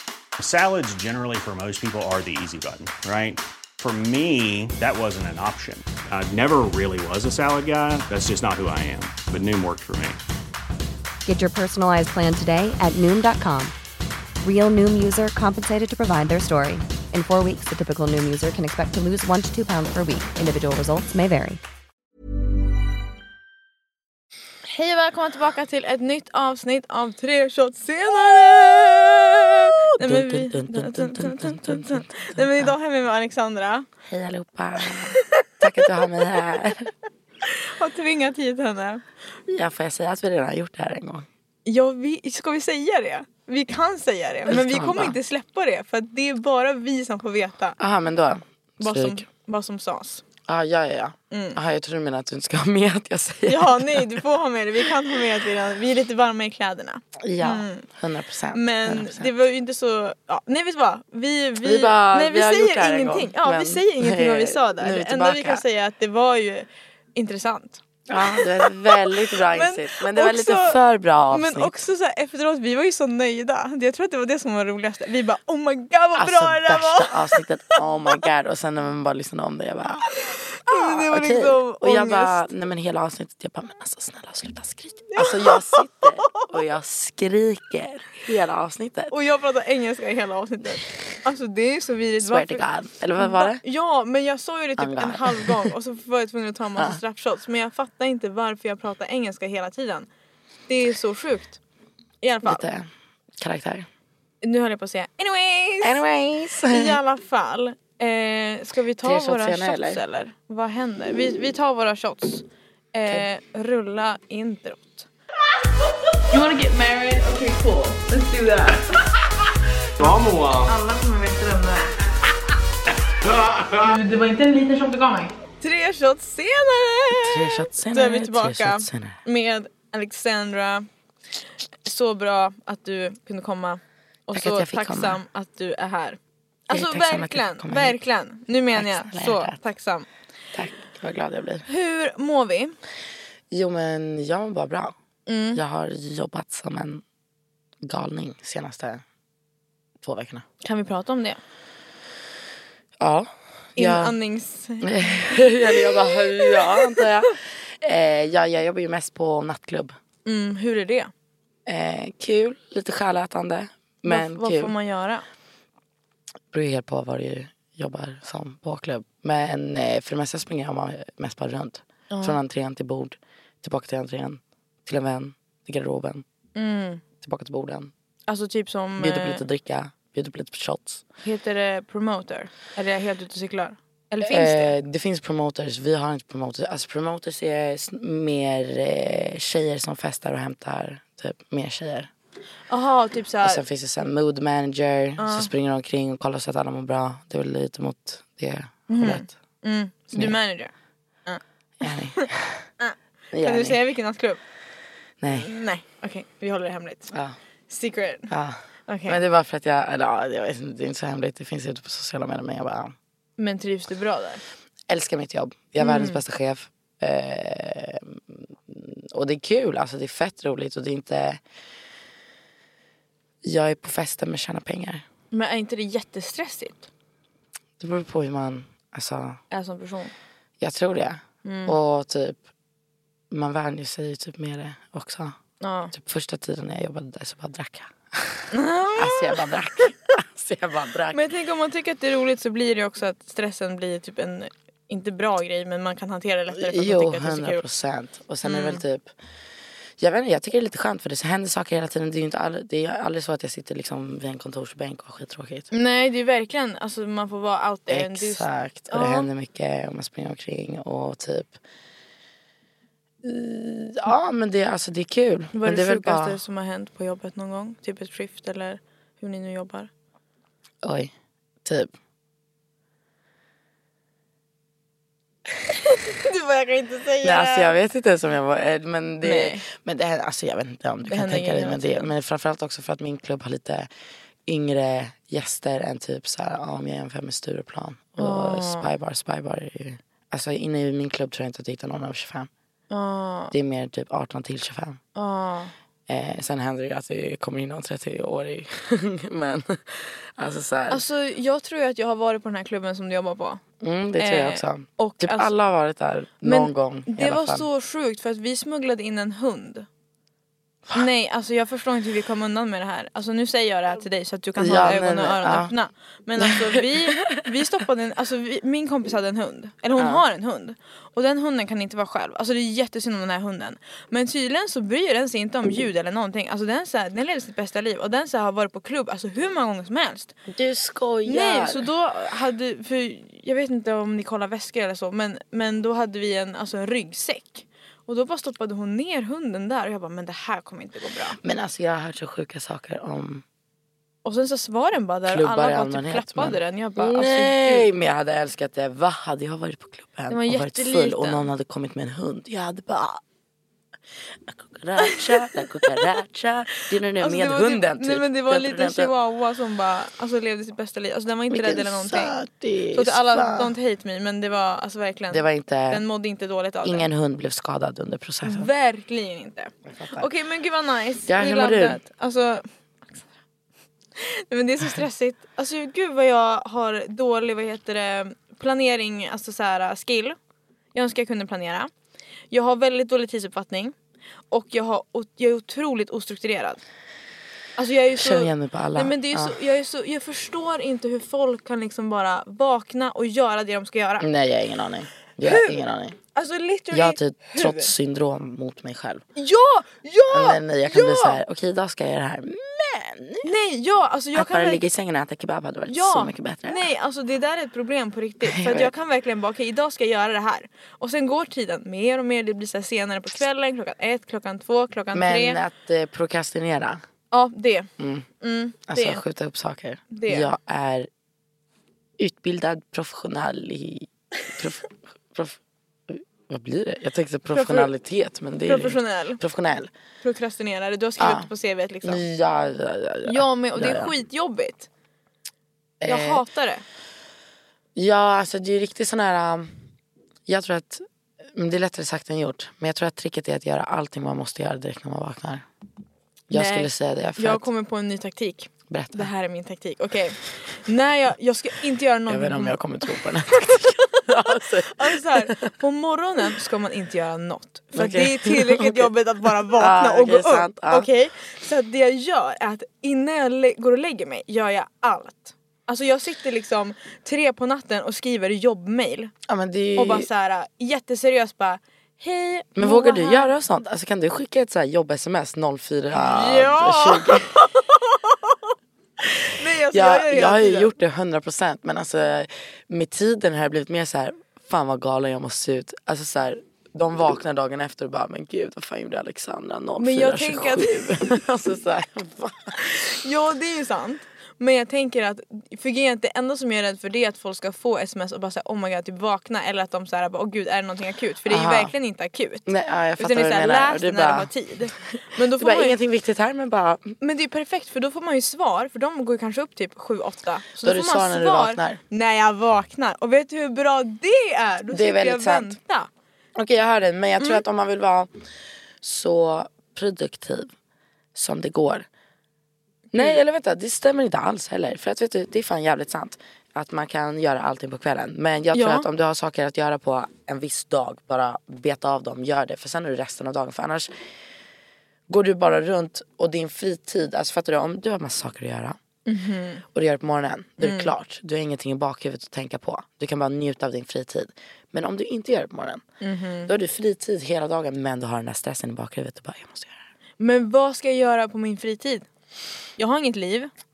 Salads, generally, for most people, are the easy button, right? For me, that wasn't an option. I never really was a salad guy. That's just not who I am. But Noom worked for me. Get your personalized plan today at Noom.com. Real Noom user compensated to provide their story. In four weeks, the typical Noom user can expect to lose one to two pounds per week. Individual results may vary. Hej och välkomna tillbaka till ett nytt avsnitt av Tre shots senare! Nej men, vi... Nej, men idag är vi med Alexandra. Hej allihopa. Tack att du har mig här. Har tvingat hit henne. Ja, får jag säga att vi redan har gjort det här en gång? Ja, vi... Ska vi säga det? Vi kan säga det, men vi man kommer bara. inte släppa det för att det är bara vi som får veta Jaha, men då. vad som, Stryk. vad som sades. Ja, ja, ja. ja. Jaha, jag tror du menar att du inte ska ha med att jag säger Ja, nej, du får ha med det. Vi kan ha med att vi, redan- vi är lite varma i kläderna. Ja, 100 procent. Mm. Men det var ju inte så... Ja, nej vet du vad? Vi, vi, Vi bara, nej, vi, vi har gjort det säger här en ingenting. gång, ja, vi men- säger ingenting vad vi sa Nu där. är vi Det enda vi tillbaka. kan säga är att det var ju intressant. Ja, det var ett väldigt bra Men insikt. Men det var lite också- för bra avsnitt. Men också så här, efteråt, vi var ju så nöjda. Jag tror att det var det som var roligast. Vi bara oh my god vad Alltså bra det där var. värsta avsnittet, oh my god. Och sen när man bara lyssnade om det, jag bara Men det var okej. liksom och jag ångest. bara, nej men hela avsnittet, jag bara men alltså snälla sluta skrika. Alltså jag sitter och jag skriker hela avsnittet. Och jag pratade engelska i hela avsnittet. Alltså det är så vidrigt. Swear to Varför- god. Eller vad var det? Ja men jag sa ju det typ Oh God. en halv gång och så var jag tvungen att ta en massa Ja. straffshots. Men jag fattar inte varför jag pratar engelska hela tiden. Det är så sjukt. I alla fall. Lite karaktär. Nu höll jag på att säga anyways. Anyways. I alla fall. Eh, ska vi ta Tre våra shots shots senare, eller? eller? Vad händer? Vi, vi tar våra shots. Eh, Rulla introt. You wanna get married? Okay cool. Let's do that. Alla kommer veta vem det är. Det var inte en liten shot du gav mig. Tre shots senare! Tre shots senare. Då är vi tre tillbaka shots senare. med Alexandra. Så bra att du kunde komma. Och Tack så att jag fick tacksam komma. att du är här. är Alltså tacksam att jag fick verkligen, komma hit. verkligen. Nu menar Tack jag snälla så hjärtat. tacksam. Tack, vad glad jag blir. Hur mår vi? Jo men jag mår bara bra. Mm. Jag har jobbat som en galning senaste två veckorna. Kan vi prata om det? Ja. Jag, Inandnings... eller jag bara, ja antar jag. Eh, ja, jag jobbar ju mest på nattklubb. Mm, hur är det? Eh, kul, lite själätande. Men vad, vad kul. får man göra? beror ju helt på vad du jobbar som på klubb. Men eh, för det mesta springer jag ma- mest bara runt. Från entrén till bord, tillbaka till entrén, till en vän, till garderoben, Mm. tillbaka till borden. Alltså typ som... Bjuder på eh, lite dricka, bjuder på lite shots. Heter det promoter? Eller är jag helt ute och cyklar? Eller finns det? Eh, det finns promoters, vi har inte promoters. Alltså promoters är s- mer eh, tjejer som festar och hämtar typ mer tjejer. Jaha, typ Och såhär... sen finns det sen mood manager som springer omkring och kollar så att alla mår bra. Det är väl lite mot det hållet. Mm, så du är manager? Jenny. Ah. Kan du Jenny. säga vilken nattklubb? Nej. Nej, okej. Vi håller det hemligt. Ja. Secret. ja. Okej. Men det var för att jag, eller ja, jag vet inte, det är inte så hemligt. Det finns ute på sociala medier. Men jag bara Men trivs du bra där? älskar mitt jobb. Jag är världens bästa chef. Eh, och det är kul, alltså det är fett roligt och det är inte... Jag är på festen men tjänar pengar. Men är inte det jättestressigt? Det beror på hur man, alltså Är som person? jag tror det. Och typ, man vänjer sig ju typ med det också. Ja. Typ första tiden när jag jobbade där så bara drack jag. alltså jag bara drack. Alltså jag bara drack. Men jag tänker om man tycker att det är roligt så blir det också att stressen blir typ en, inte bra grej men man kan hantera det lättare för att Jo, man tycker att det är så 100 kul. Mm. procent. Och sen är det väl typ... Jag, vet inte, jag tycker det är lite skönt för det så händer saker hela tiden. Det är ju inte all, det är aldrig så att jag sitter liksom vid en kontorsbänk och har skittråkigt. Nej det är verkligen, alltså man får vara out there. and do- Exakt. Och det Ja. händer mycket och man springer omkring och typ... Mm, Ja men det, alltså, det är kul. Vad men är det det är väl sjukaste bara... som har hänt på jobbet någon gång? Typ ett skift eller hur ni nu jobbar? Oj. Typ. Du bara jag kan inte säga Nej, alltså, jag vet inte ens om jag var eh, men det, Nej. men det händer- alltså, Jag vet inte om du kan händer tänka dig grejer men, hela det, men framförallt också för att min klubb har lite yngre Ah. gäster än typ så här, ja, om jag jämför med Stureplan och Spybar. Spybar är ju Alltså inne i min klubb tror jag inte att jag hittar någon över 25. Ja, Det är mer typ 18 till 25. ja. Eh, sen händer det ju att det kommer in någon 30-årig. Men alltså så här. Alltså jag tror ju att jag har varit på den här klubben som du jobbar på. mm, det tror jag eh, också. och typ alltså- alla har varit där Men någon gång i Det alla var fall. så sjukt för att vi smugglade in en hund. Nej, alltså jag förstår inte hur vi kom undan med det här. Alltså nu säger jag det här till dig så att du kan Ja, hålla nej, ögonen och nej, öronen ja. öppna. Men alltså vi, vi stoppade en, alltså vi, min kompis hade en hund. Eller hon Ja. har en hund. Och den hunden kan inte vara själv. Alltså det är jättesynd om den här hunden. Men tydligen så bryr den sig inte om ljud eller någonting. Alltså den, så här, den lever sitt bästa liv och den så här, har varit på klubb alltså hur många gånger som helst. Du skojar! Nej, så då hade, för jag vet inte om ni kollar väskor eller så, men, men då hade vi en, alltså en ryggsäck. Och då bara stoppade hon ner hunden där och jag bara, men det här kommer inte gå bra. Men alltså jag har hört så sjuka saker om... Och sen så var den bara där Klubbar och i alla bara typ allmänhet, klappade men- den. Jag bara, alltså Nej gud. men jag hade älskat det. Va? Hade jag varit på klubben Den var och varit full jätteliten. och någon hade kommit med en hund. Jag hade bara... La cucaracha, la cucaracha. Det är den där Alltså, det med var typ- hunden typ. Nej men det var en liten chihuahua som bara alltså, levde sitt bästa liv. Alltså den var inte rädd eller någonting. någonting. Så till alla, don't hate me men det var alltså verkligen, Det var inte... den mådde inte dåligt av Ingen hund blev skadad under processen. det. Verkligen inte. fattar. Okej men gud vad nice. Ja, Vi hur mår laddar. du? Alltså, Alexandra. Nej, men det är så stressigt. Alltså gud vad jag har dålig vad heter det, planering, alltså så här, skill. Jag önskar jag kunde planera. Jag har väldigt dålig tidsuppfattning. Och jag, har, o- jag är otroligt ostrukturerad. Alltså jag är ju så... Känner igen mig på alla. Ah. Nej, men det är ju Ja. så, jag, är så, jag förstår inte hur folk kan liksom bara vakna och göra det de ska göra. Nej jag har ingen aning. Jag har ingen aning. Alltså literally... Mm. Jag har typ trotssyndrom mot mig själv. Ja! Ja! Men nej, jag kan ja! bli såhär, okej idag ska jag göra det här. Men! Nej, ja, alltså jag att kan bara verkligen... ligga i sängen och äta kebab hade varit Ja, så mycket bättre. nej alltså det där är ett problem på riktigt. För Jag att jag vet. kan verkligen bara okej idag ska jag göra det här. Och sen går tiden mer och mer, det blir så här senare på kvällen, klockan ett, klockan två, klockan Men tre. att eh, prokrastinera, Ja det. Mm. Mm, alltså det. skjuta upp saker. Det. Jag är utbildad professionell i... Prof, prof, vad blir det? Jag tänkte professionalitet men det är Professionell. Professionell. Prokrastinerare, du har skrivit Ah. på CVt liksom. Ja, ja, ja. ja. Jag med och det Ja, är ja. skitjobbigt. Jag Eh, hatar det. Ja, alltså det är riktigt sån här... um, Jag tror att... men Det är lättare sagt än gjort. Men jag tror att tricket är att göra allting man måste göra direkt när man vaknar. Jag Nej, skulle säga det. För Jag att, kommer på en ny taktik. berätta. Det här är min taktik, okej. När jag, jag ska inte göra jag någonting vet inte på om jag kommer tro på den här taktiken. alltså, Alltså så här, på morgonen ska man inte göra något. För att Okej. det är tillräckligt Okej. jobbigt att bara vakna Ah, och gå okej, upp. sant, ah. Okej? Så att det jag gör är att innan jag lä- går och lägger mig gör jag allt. Alltså jag sitter liksom tre på natten och skriver jobbmail ja, men det är ju... och bara så här jätteseriöst bara Hej Men Moa vågar du här." göra sånt? Alltså kan du skicka ett så här jobb-sms 04 Ja! 20? Nej, alltså, jag, gör Jag, det jag hela har ju tiden. gjort det 100% men alltså med tiden har jag blivit mer så här fan vad galen jag måste se ut. Alltså så här, de vaknar dagen efter och bara men gud vad fan gjorde Alexandra 04 Men jag tänker att- 27? alltså så här, va? Ja det är ju sant. Men jag tänker att för grejen är att det enda som jag är rädd för det är att folk ska få sms och bara säga oh my god typ vakna eller att de säger åh gud är det någonting akut? För det är ju Aha. verkligen inte akut. Nej, ja, jag fattar Utan det vad är du såhär, menar. Och läs det det när du är bara, har tid. Men, då det får är bara man ju, ingenting viktigt här men bara men det är ju perfekt för då får man ju svar för de går ju kanske upp typ 7-8. Så Då då, har du får man svar när du vaknar. När jag vaknar. Och vet du hur bra det är? Då är slipper jag väldigt sant. vänta. Okej jag hör dig men jag tror att om man vill vara så produktiv som det går. Nej eller vänta det stämmer inte alls heller. För att vet du det är fan jävligt sant. Att man kan göra allting på kvällen. Men jag tror Ja. att om du har saker att göra på en viss dag. Bara beta av dem, gör det. För sen är det resten av dagen. För annars går du bara runt och din fritid. Alltså fattar du? Om du har massa saker att göra. Och du gör det på morgonen. Då är Mm. det klart. Du har ingenting i bakhuvudet att tänka på. Du kan bara njuta av din fritid. Men om du inte gör det på morgonen. Mhm. Då har du fritid hela dagen. Men du har den där stressen i bakhuvudet. Och bara jag måste göra det. här." Men vad ska jag göra på min fritid? Jag har inget liv.